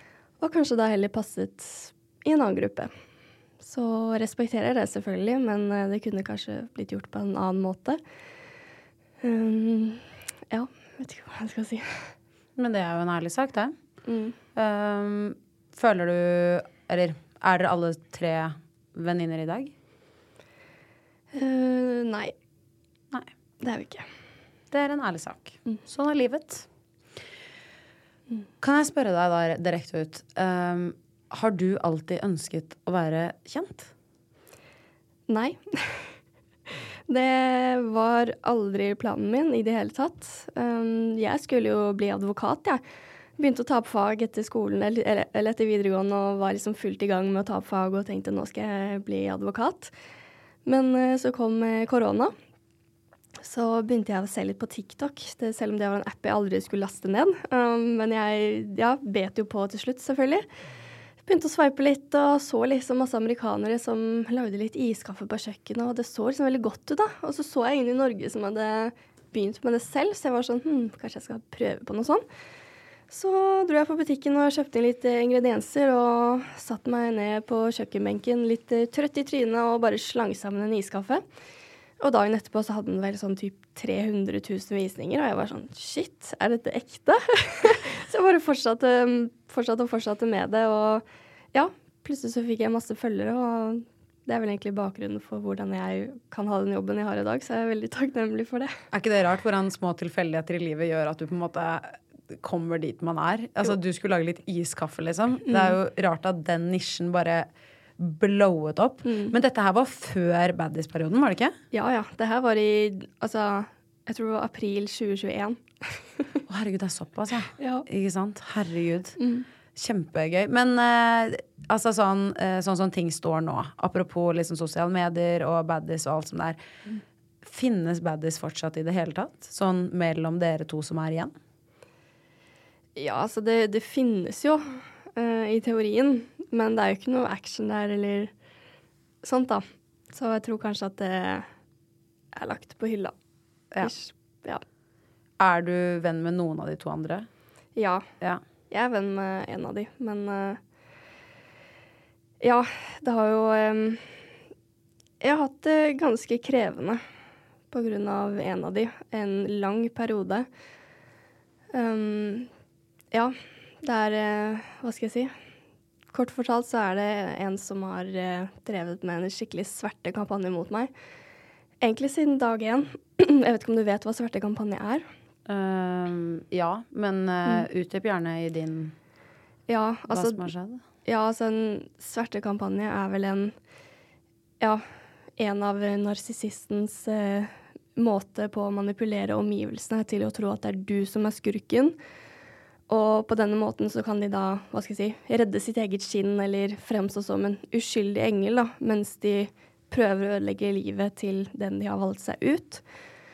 Og kanskje da heller passet i en annen gruppe. Så respekterer det selvfølgelig, men eh, det kunne kanskje blitt gjort på en annen måte. Um, ja, vet ikke hva jeg skal si. Men det er jo en ærlig sak, det. Mm. Um, føler du Eller er dere alle tre venninner i dag? Uh, nei. Nei. Det er vi ikke. Det er en ærlig sak. Mm. Sånn er livet. Kan jeg spørre deg da direkte ut. Um, har du alltid ønsket å være kjent? Nei. Det var aldri planen min i det hele tatt. Um, jeg skulle jo bli advokat, jeg. Begynte å ta opp fag etter skolen eller, etter videregående og var liksom fullt i gang med å ta opp fag og tenkte nå skal jeg bli advokat. Men uh, så kom uh, korona. Så begynte jeg å se litt på TikTok, det, selv om det var en app jeg aldri skulle laste ned. Um, men jeg ja, bet jo på til slutt, selvfølgelig. Begynte å sveipe litt og så liksom masse amerikanere som lagde litt iskaffe på kjøkkenet, og det så liksom veldig godt ut, da. Og så så jeg ingen i Norge som hadde begynt med det selv, så jeg var sånn hm, kanskje jeg skal prøve på noe sånt. Så dro jeg på butikken og kjøpte inn litt ingredienser og satte meg ned på kjøkkenbenken litt trøtt i trynet og bare slang sammen en iskaffe. Og dagen etterpå så hadde den vel sånn typ 300 000 visninger, og jeg var sånn shit, er dette ekte? så jeg bare fortsatte, fortsatte og fortsatte med det, og ja, plutselig så fikk jeg masse følgere, og det er vel egentlig bakgrunnen for hvordan jeg kan ha den jobben jeg har i dag, så jeg er veldig takknemlig for det. Er ikke det rart hvordan små tilfeldigheter i livet gjør at du på en måte kommer dit man er? Altså, du skulle lage litt iskaffe, liksom. Det er jo rart at den nisjen bare blowet opp. Mm. Men dette her var før Baddies-perioden, var det ikke? Ja ja. Det her var i altså, jeg tror det var april 2021. Å, herregud, det er såpass, ja. Ja. Ikke sant? Herregud. Mm. Kjempegøy. Men eh, altså sånn, eh, sånn som ting står nå, apropos liksom sosiale medier og baddies og alt som det er. Mm. Finnes baddies fortsatt i det hele tatt? Sånn mellom dere to som er igjen? Ja, altså det, det finnes jo eh, i teorien, men det er jo ikke noe action der eller sånt, da. Så jeg tror kanskje at det er lagt på hylla. Ja. Ja. Er du venn med noen av de to andre? Ja. Ja. Jeg er venn med en av de, men uh, Ja, det har jo um, Jeg har hatt det ganske krevende på grunn av en av de. En lang periode. Um, ja, det er uh, Hva skal jeg si? Kort fortalt så er det en som har eh, drevet med en skikkelig svertekampanje mot meg. Egentlig siden dag én. Jeg vet ikke om du vet hva svertekampanje er? Ehm, ja, men uh, utdyp gjerne i din Ja, hva altså som har skjedd. Ja, altså en svertekampanje er vel en Ja, en av narsissistens uh, måte på å manipulere omgivelsene til å tro at det er du som er skurken. Og på denne måten så kan de da, hva skal jeg si, redde sitt eget skinn eller fremstå som en uskyldig engel, da, mens de prøver å ødelegge livet til den de har valgt seg ut.